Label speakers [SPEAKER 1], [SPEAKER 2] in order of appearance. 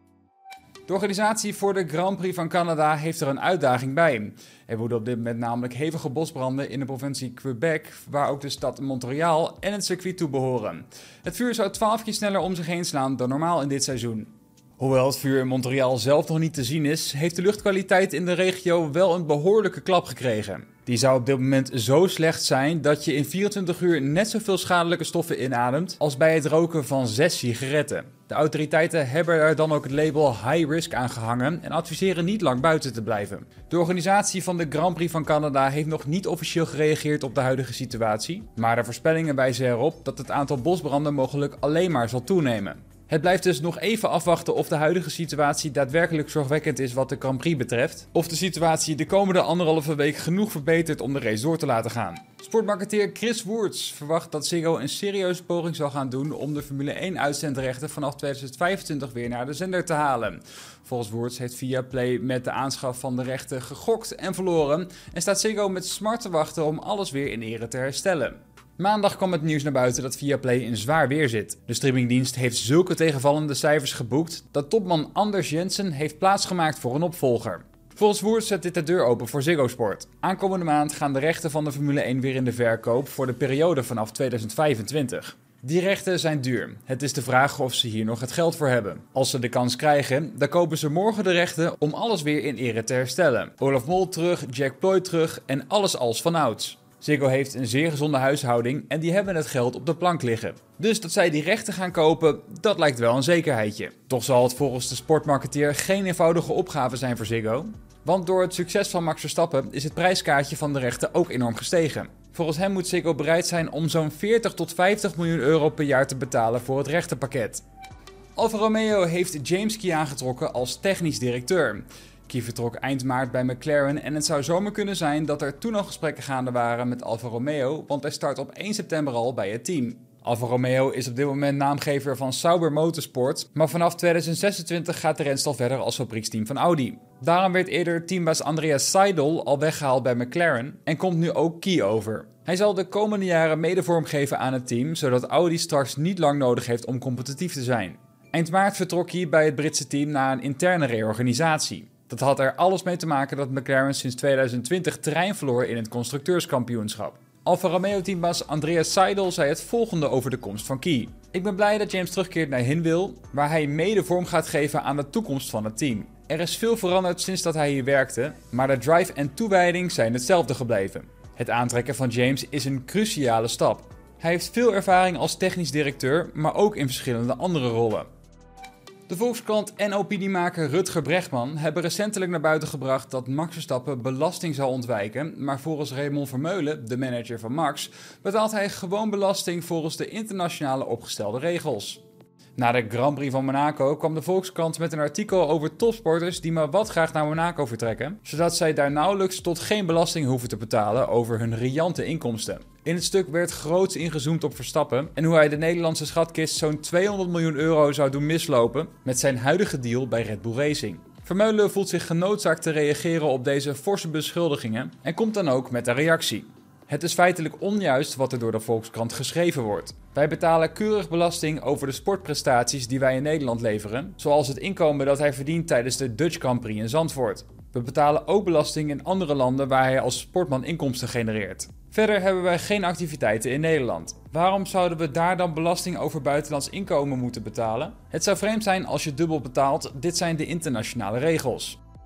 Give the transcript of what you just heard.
[SPEAKER 1] De organisatie voor de Grand Prix van Canada heeft er een uitdaging bij. Er woeden op dit moment namelijk hevige bosbranden in de provincie Quebec, waar ook de stad Montreal en het circuit toe behoren. Het vuur zou 12 keer sneller om zich heen slaan dan normaal in dit seizoen. Hoewel het vuur in Montreal zelf nog niet te zien is, heeft de luchtkwaliteit in de regio wel een behoorlijke klap gekregen. Die zou op dit moment zo slecht zijn dat je in 24 uur net zoveel schadelijke stoffen inademt als bij het roken van 6 sigaretten. De autoriteiten hebben er dan ook het label high risk aan gehangen en adviseren niet lang buiten te blijven. De organisatie van de Grand Prix van Canada heeft nog niet officieel gereageerd op de huidige situatie, maar de voorspellingen wijzen erop dat het aantal bosbranden mogelijk alleen maar zal toenemen. Het blijft dus nog even afwachten of de huidige situatie daadwerkelijk zorgwekkend is wat de Grand Prix betreft. Of de situatie de komende anderhalve week genoeg verbetert om de race door te laten gaan. Sportmarketeer Chris Woerts verwacht dat Ziggo een serieuze poging zal gaan doen om de Formule 1 uitzendrechten vanaf 2025 weer naar de zender te halen. Volgens Woerts heeft Viaplay met de aanschaf van de rechten gegokt en verloren en staat Ziggo met smart te wachten om alles weer in ere te herstellen. Maandag kwam het nieuws naar buiten dat Viaplay in zwaar weer zit. De streamingdienst heeft zulke tegenvallende cijfers geboekt dat topman Anders Jensen heeft plaatsgemaakt voor een opvolger. Volgens Woert zet dit de deur open voor Ziggo Sport. Aankomende maand gaan de rechten van de Formule 1 weer in de verkoop voor de periode vanaf 2025. Die rechten zijn duur. Het is de vraag of ze hier nog het geld voor hebben. Als ze de kans krijgen, dan kopen ze morgen de rechten om alles weer in ere te herstellen. Olaf Mol terug, Jack Ploy terug en alles als vanouds. Ziggo heeft een zeer gezonde huishouding en die hebben het geld op de plank liggen. Dus dat zij die rechten gaan kopen, dat lijkt wel een zekerheidje. Toch zal het volgens de sportmarketeer geen eenvoudige opgave zijn voor Ziggo. Want door het succes van Max Verstappen is het prijskaartje van de rechten ook enorm gestegen. Volgens hem moet Ziggo bereid zijn om zo'n 40 tot 50 miljoen euro per jaar te betalen voor het rechtenpakket. Alfa Romeo heeft James Key aangetrokken als technisch directeur. Key vertrok eind maart bij McLaren en het zou zomaar kunnen zijn dat er toen al gesprekken gaande waren met Alfa Romeo, want hij start op 1 september al bij het team. Alfa Romeo is op dit moment naamgever van Sauber Motorsport, maar vanaf 2026 gaat de renstal verder als fabrieksteam van Audi. Daarom werd eerder teambaas Andreas Seidel al weggehaald bij McLaren en komt nu ook Key over. Hij zal de komende jaren mede vormgeven aan het team, zodat Audi straks niet lang nodig heeft om competitief te zijn. Eind maart vertrok hij bij het Britse team na een interne reorganisatie. Dat had er alles mee te maken dat McLaren sinds 2020 terrein verloor in het constructeurskampioenschap. Alfa Romeo-teambaas Andreas Seidel zei het volgende over de komst van Key. Ik ben blij dat James terugkeert naar Hinwil, waar hij mede vorm gaat geven aan de toekomst van het team. Er is veel veranderd sinds dat hij hier werkte, maar de drive en toewijding zijn hetzelfde gebleven. Het aantrekken van James is een cruciale stap. Hij heeft veel ervaring als technisch directeur, maar ook in verschillende andere rollen. De Volkskrant en opiniemaker Rutger Brechtman hebben recentelijk naar buiten gebracht dat Max Verstappen belasting zal ontwijken, maar volgens Raymond Vermeulen, de manager van Max, betaalt hij gewoon belasting volgens de internationale opgestelde regels. Na de Grand Prix van Monaco kwam de Volkskrant met een artikel over topsporters die maar wat graag naar Monaco vertrekken, zodat zij daar nauwelijks tot geen belasting hoeven te betalen over hun riante inkomsten. In het stuk werd groots ingezoomd op Verstappen en hoe hij de Nederlandse schatkist zo'n 200 miljoen euro zou doen mislopen met zijn huidige deal bij Red Bull Racing. Vermeulen voelt zich genoodzaakt te reageren op deze forse beschuldigingen en komt dan ook met een reactie. Het is feitelijk onjuist wat er door de Volkskrant geschreven wordt. Wij betalen keurig belasting over de sportprestaties die wij in Nederland leveren, zoals het inkomen dat hij verdient tijdens de Dutch Grand Prix in Zandvoort. We betalen ook belasting in andere landen waar hij als sportman inkomsten genereert. Verder hebben wij geen activiteiten in Nederland. Waarom zouden we daar dan belasting over buitenlands inkomen moeten betalen? Het zou vreemd zijn als je dubbel betaalt, dit zijn de internationale regels.